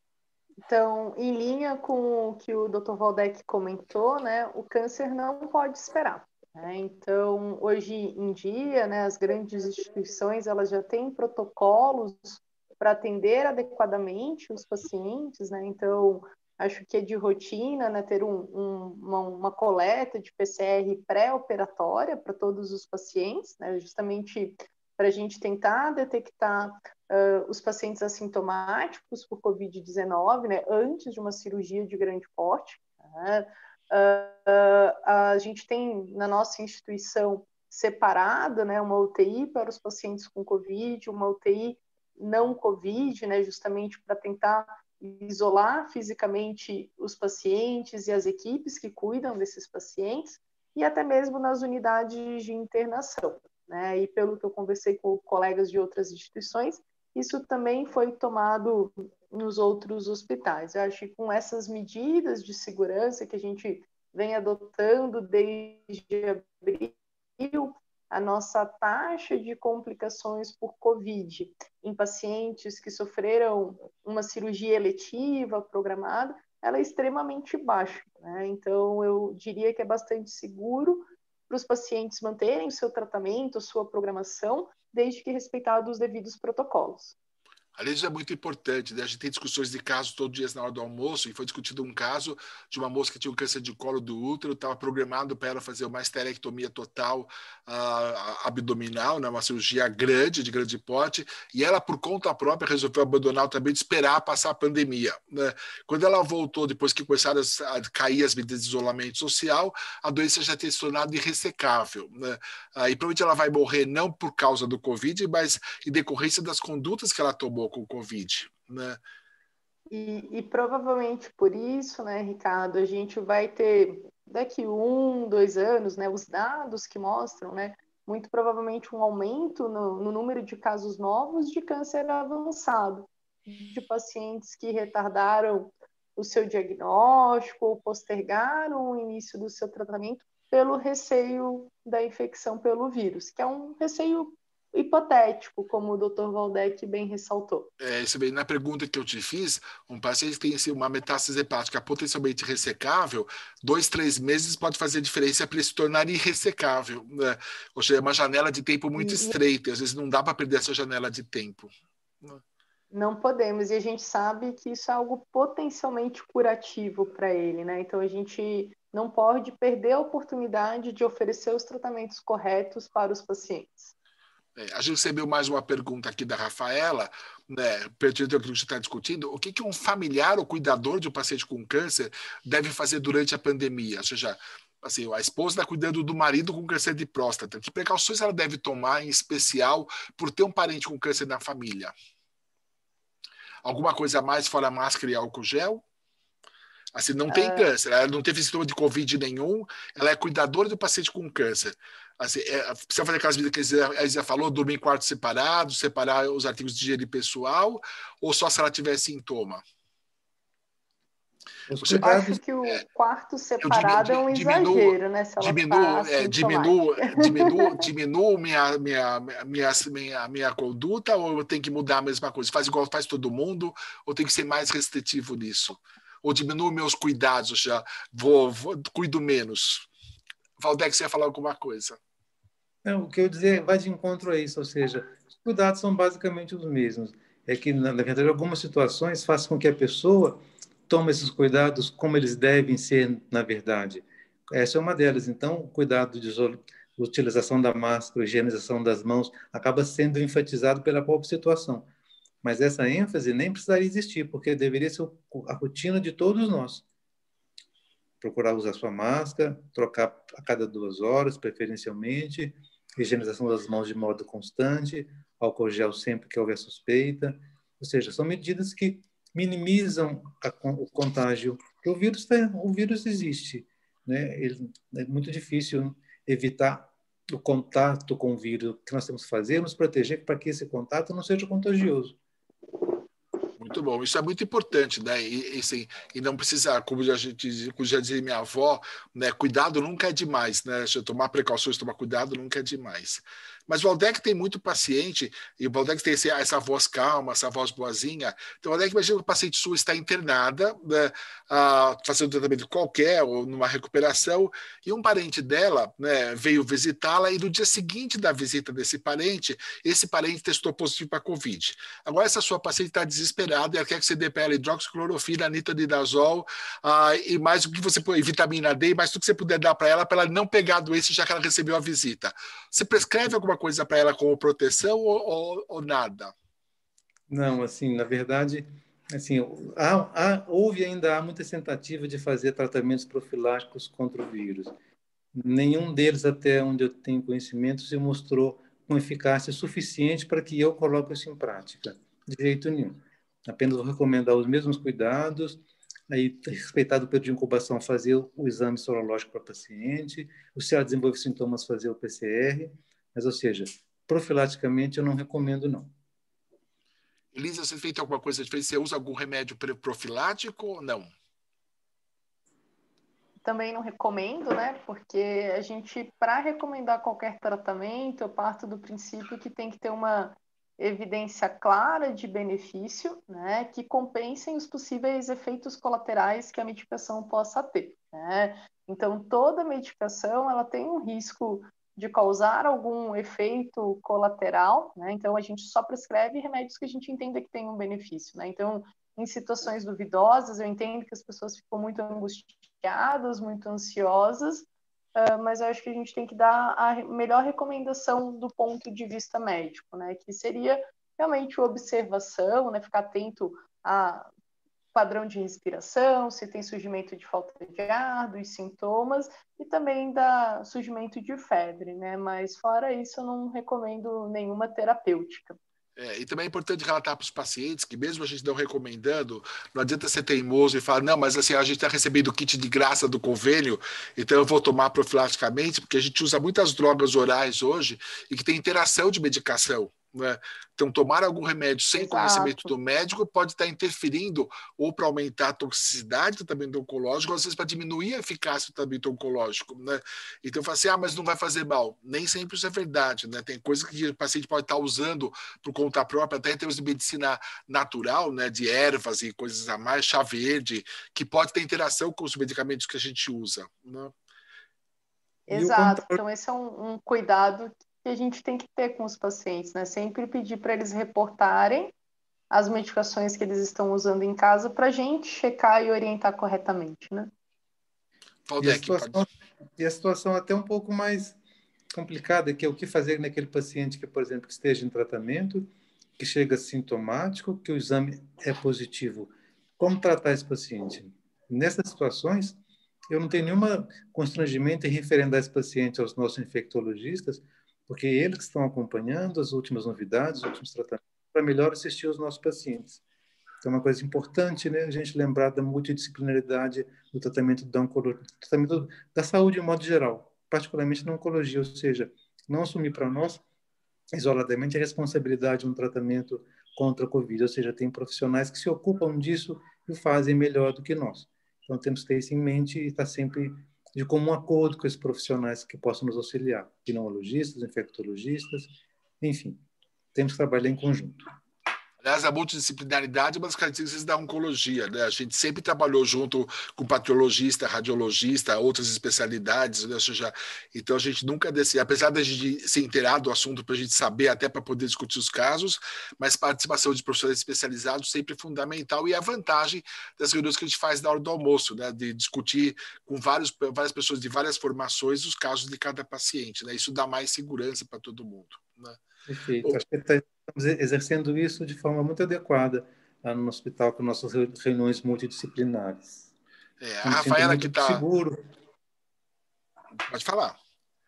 Então, em linha com o que o Dr. Valdec comentou, né, o câncer não pode esperar. Né? Então, hoje em dia, né, as grandes instituições elas já têm protocolos para atender adequadamente os pacientes, né? Então, acho que é de rotina né, ter um, um, uma, uma, coleta de PCR pré-operatória para todos os pacientes, né, justamente para a gente tentar detectar uh, os pacientes assintomáticos por Covid-19, né, antes de uma cirurgia de grande porte. Né? Uh, a gente tem na nossa instituição separada, né, uma UTI para os pacientes com Covid, uma UTI não Covid, né, justamente para tentar isolar fisicamente os pacientes e as equipes que cuidam desses pacientes, e até mesmo nas unidades de internação. Né? E pelo que eu conversei com colegas de outras instituições, isso também foi tomado nos outros hospitais. Eu acho que com essas medidas de segurança que a gente vem adotando desde abril, a nossa taxa de complicações por Covid em pacientes que sofreram uma cirurgia eletiva programada, ela é extremamente baixa. Né? Então, eu diria que é bastante seguro para os pacientes manterem o seu tratamento, sua programação, desde que respeitados os devidos protocolos. Aliás, isso é muito importante. Né? A gente tem discussões de casos todos os dias na hora do almoço, e foi discutido um caso de uma moça que tinha um câncer de colo do útero, estava programado para ela fazer uma esterectomia total uh, abdominal, né? uma cirurgia grande, de grande porte, e ela, por conta própria, resolveu abandonar trabalho de esperar passar a pandemia. Né? Quando ela voltou, depois que começaram a cair as medidas de isolamento social, a doença já tinha se tornado irressecável. Né? Uh, e provavelmente ela vai morrer não por causa do Covid, mas em decorrência das condutas que ela tomou acabou com o Covid, né? E, e, provavelmente por isso, né, Ricardo, a gente vai ter daqui um, dois anos, né, os dados que mostram, né, muito provavelmente um aumento no, no número de casos novos de câncer avançado, de pacientes que retardaram o seu diagnóstico ou postergaram o início do seu tratamento pelo receio da infecção pelo vírus, que é um receio hipotético, como o Dr. Valdec bem ressaltou. É, isso bem, na pergunta que eu te fiz, um paciente tem assim, uma metástase hepática potencialmente ressecável, dois, três meses pode fazer diferença para ele se tornar irressecável. Né? Ou seja, é uma janela de tempo muito e, estreita, às vezes não dá para perder essa janela de tempo. Né? Não podemos, e a gente sabe que isso é algo potencialmente curativo para ele, né? Então a gente não pode perder a oportunidade de oferecer os tratamentos corretos para os pacientes. É, a gente recebeu mais uma pergunta aqui da Rafaela, né, pertinente ao que a gente está discutindo. O que, que um familiar ou cuidador de um paciente com câncer deve fazer durante a pandemia? Ou seja, assim, a esposa está cuidando do marido com câncer de próstata. Que precauções ela deve tomar, em especial, por ter um parente com câncer na família? Alguma coisa a mais fora máscara e álcool gel? Assim, não tem uh... câncer, ela não teve sintoma de Covid nenhum, ela é cuidadora do paciente com câncer. Assim, é, precisa fazer aquelas medidas que a Isa falou, dormir em quartos separados, separar os artigos de higiene pessoal, ou só se ela tiver sintoma? Você, acho que o é, quarto separado é um exagero, né? Se ela diminuo, é, diminuo, diminuo, diminuo minha, minha, minha, minha, minha conduta ou eu tenho que mudar a mesma coisa? Faz igual faz todo mundo ou tem que ser mais restritivo nisso? Ou diminuo meus cuidados, já vou, vou cuido menos? Valdex ia falar alguma coisa. Não, o que eu dizer vai de encontro a isso, ou seja, os cuidados são basicamente os mesmos. É que, na verdade, algumas situações fazem com que a pessoa tome esses cuidados como eles devem ser, na verdade. Essa é uma delas. Então, o cuidado de utilização da máscara, higienização das mãos, acaba sendo enfatizado pela própria situação. Mas essa ênfase nem precisaria existir, porque deveria ser a rotina de todos nós procurar usar sua máscara, trocar a cada duas horas, preferencialmente, higienização das mãos de modo constante, álcool gel sempre que houver suspeita. Ou seja, são medidas que minimizam a, o contágio. Porque o vírus, tá, o vírus existe. Né? Ele, é muito difícil evitar o contato com o vírus. O que nós temos que fazer é nos proteger para que esse contato não seja contagioso. Muito bom, isso é muito importante, né? E, e, assim, e não precisa, como já, como já dizia minha avó, né? Cuidado nunca é demais, né? Tomar precauções, tomar cuidado nunca é demais. Mas o Valdec tem muito paciente, e o Valdec tem esse, essa voz calma, essa voz boazinha. Então, o Valdec, imagina que o paciente sua está internada, né, ah, fazendo um tratamento qualquer, ou numa recuperação, e um parente dela né, veio visitá-la, e no dia seguinte da visita desse parente, esse parente testou positivo para Covid. Agora, essa sua paciente está desesperada, e ela quer que você dê para ela hidroxiclorofila, nitrodidazol, ah, e mais o que você põe, vitamina D, mais tudo que você puder dar para ela, para ela não pegar a doença, já que ela recebeu a visita. Você prescreve alguma alguma coisa para ela como proteção ou, ou, ou, nada? Não, assim, na verdade, assim, há, há, houve ainda há muitas tentativas de fazer tratamentos profiláticos contra o vírus. Nenhum deles, até onde eu tenho conhecimento, se mostrou com eficácia suficiente para que eu coloque isso em prática. De jeito nenhum. Apenas vou recomendar os mesmos cuidados, aí respeitado o período de incubação, fazer o exame sorológico para o paciente, o se ela desenvolve sintomas, fazer o PCR, mas, ou seja, profilaticamente eu não recomendo, não. Elisa, você fez alguma coisa diferente? Você usa algum remédio profilático ou não? Também não recomendo, né? Porque a gente, para recomendar qualquer tratamento, eu parto do princípio que tem que ter uma evidência clara de benefício, né, que compensem os possíveis efeitos colaterais que a medicação possa ter. Né? Então, toda medicação ela tem um risco de causar algum efeito colateral, né? Então, a gente só prescreve remédios que a gente entenda que tem um benefício, né? Então, em situações duvidosas, eu entendo que as pessoas ficam muito angustiadas, muito ansiosas, Uh, mas eu acho que a gente tem que dar a melhor recomendação do ponto de vista médico, né? Que seria realmente observação, né? Ficar atento a padrão de respiração, se tem surgimento de falta de ar, dos sintomas e também da surgimento de febre, né? Mas fora isso, eu não recomendo nenhuma terapêutica. É, e também é importante relatar para os pacientes que, mesmo a gente não recomendando, não adianta ser teimoso e falar, não, mas assim, a gente está recebendo o kit de graça do convênio, então eu vou tomar profilaticamente, porque a gente usa muitas drogas orais hoje e que tem interação de medicação. Né? Então, tomar algum remédio sem Exato. conhecimento do médico pode estar interferindo ou para aumentar a toxicidade do tratamento oncológico, ou às vezes para diminuir a eficácia do tratamento oncológico. Né? Então, fala assim, ah, mas não vai fazer mal. Nem sempre isso é verdade. Né? Tem coisas que o paciente pode estar usando por conta própria, até em termos de medicina natural, né? de ervas e coisas a mais, chá verde, que pode ter interação com os medicamentos que a gente usa. Né? Exato. Então, esse é um, um cuidado que a gente tem que ter com os pacientes, né? Sempre pedir para eles reportarem as medicações que eles estão usando em casa para a gente checar e orientar corretamente, né? E a, situação, e a situação até um pouco mais complicada, que é o que fazer naquele paciente que, por exemplo, esteja em tratamento, que chega sintomático, que o exame é positivo. Como tratar esse paciente? Nessas situações, eu não tenho nenhuma constrangimento em referendar esse paciente aos nossos infectologistas, porque eles estão acompanhando as últimas novidades, os últimos tratamentos, para melhor assistir os nossos pacientes. Então, é uma coisa importante, né, a gente lembrar da multidisciplinaridade do tratamento da oncologia, tratamento da saúde de um modo geral, particularmente na oncologia, ou seja, não assumir para nós isoladamente a responsabilidade de um tratamento contra a Covid, ou seja, tem profissionais que se ocupam disso e o fazem melhor do que nós. Então, temos que ter isso em mente e estar sempre de comum acordo com esses profissionais que possam nos auxiliar, pneumologistas, infectologistas, enfim, temos que trabalhar em conjunto. Aliás, a multidisciplinaridade é uma das características da oncologia. Né? A gente sempre trabalhou junto com patologista, radiologista, outras especialidades. Né? Seja, então, a gente nunca desceu, apesar de a gente se inteirar do assunto para a gente saber, até para poder discutir os casos, mas participação de profissionais especializados sempre é fundamental e a vantagem das reuniões que a gente faz na hora do almoço, né? de discutir com vários, várias pessoas de várias formações os casos de cada paciente. Né? Isso dá mais segurança para todo mundo. Né? Perfeito. Acho que estamos exercendo isso de forma muito adequada lá no hospital com nossas reuniões multidisciplinares. É, a Rafaela que está. Seguro. Pode falar.